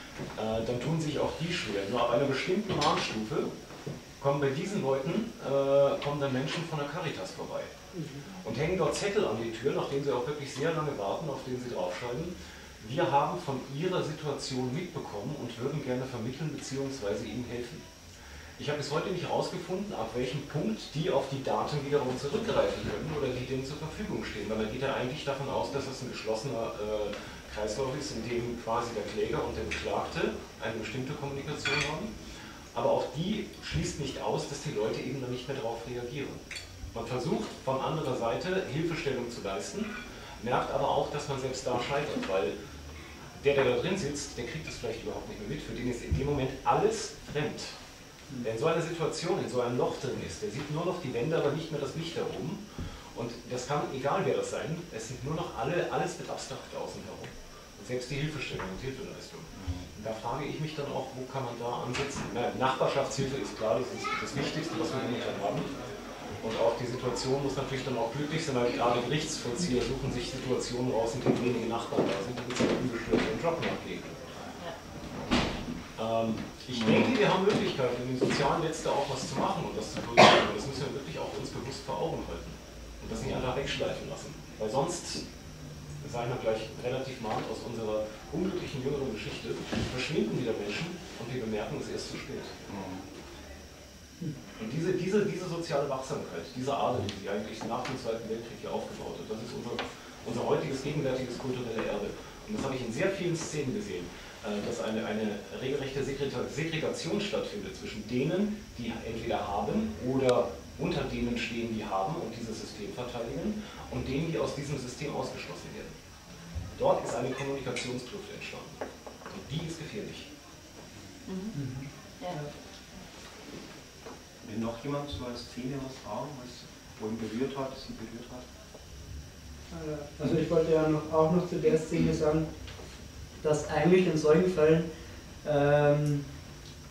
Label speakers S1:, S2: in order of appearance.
S1: äh, dann tun sich auch die schwer. Nur ab einer bestimmten Mahnstufe kommen bei diesen Leuten, äh, kommen dann Menschen von der Caritas vorbei und hängen dort Zettel an die Tür, nachdem sie auch wirklich sehr lange warten, auf denen sie draufschreiben, wir haben von Ihrer Situation mitbekommen und würden gerne vermitteln bzw. Ihnen helfen. Ich habe bis heute nicht herausgefunden, ab welchem Punkt die auf die Daten wiederum zurückgreifen können oder die denen zur Verfügung stehen, weil man geht ja eigentlich davon aus, dass es ein geschlossener äh, Kreislauf ist, in dem quasi der Kläger und der Beklagte eine bestimmte Kommunikation haben. Aber auch die schließt nicht aus, dass die Leute eben dann nicht mehr darauf reagieren. Man versucht von anderer Seite Hilfestellung zu leisten, merkt aber auch, dass man selbst da scheitert, weil der, der da drin sitzt, der kriegt das vielleicht überhaupt nicht mehr mit. Für den ist in dem Moment alles fremd. Der in so einer Situation, in so einem Loch drin ist, der sieht nur noch die Wände, aber nicht mehr das Licht oben. Und das kann, egal wer das sein, es sind nur noch alle, alles mit abstrakt außen herum. Und selbst die Hilfestellung und Hilfeleistung. Und da frage ich mich dann auch, wo kann man da ansetzen? Na, Nachbarschaftshilfe ist klar, das ist das Wichtigste, was wir momentan haben. Und auch die Situation muss natürlich dann auch glücklich sein, weil gerade Gerichtsvollzieher suchen sich Situationen raus, in denen wenige Nachbarn da sind, die sich ungestört ihren Job nachlegen. Ähm, ich denke, wir haben Möglichkeiten, in den sozialen Netz da auch was zu machen und das zu durchführen. Das müssen wir wirklich auch uns bewusst vor Augen halten und das nicht einfach wegschleifen lassen. Weil sonst, sagen wir gleich relativ mahnt aus unserer unglücklichen jüngeren Geschichte, verschwinden wieder Menschen und wir bemerken es erst zu spät. Und diese, diese, diese soziale Wachsamkeit, diese Ader, die sie eigentlich nach dem Zweiten Weltkrieg hier aufgebaut hat, das ist unser, unser heutiges, gegenwärtiges kulturelle Erbe. Und das habe ich in sehr vielen Szenen gesehen, dass eine, eine regelrechte Segregation stattfindet zwischen denen, die entweder haben oder unter denen stehen, die haben und dieses System verteidigen, und denen, die aus diesem System ausgeschlossen werden. Dort ist eine Kommunikationskluft entstanden. Und die ist gefährlich.
S2: Mhm. Ja. Wenn noch jemand so als Szene was sagen, was wo ihn berührt hat, sie berührt hat?
S3: Also ich wollte ja noch, auch noch zu der Szene sagen, dass eigentlich in solchen Fällen ähm,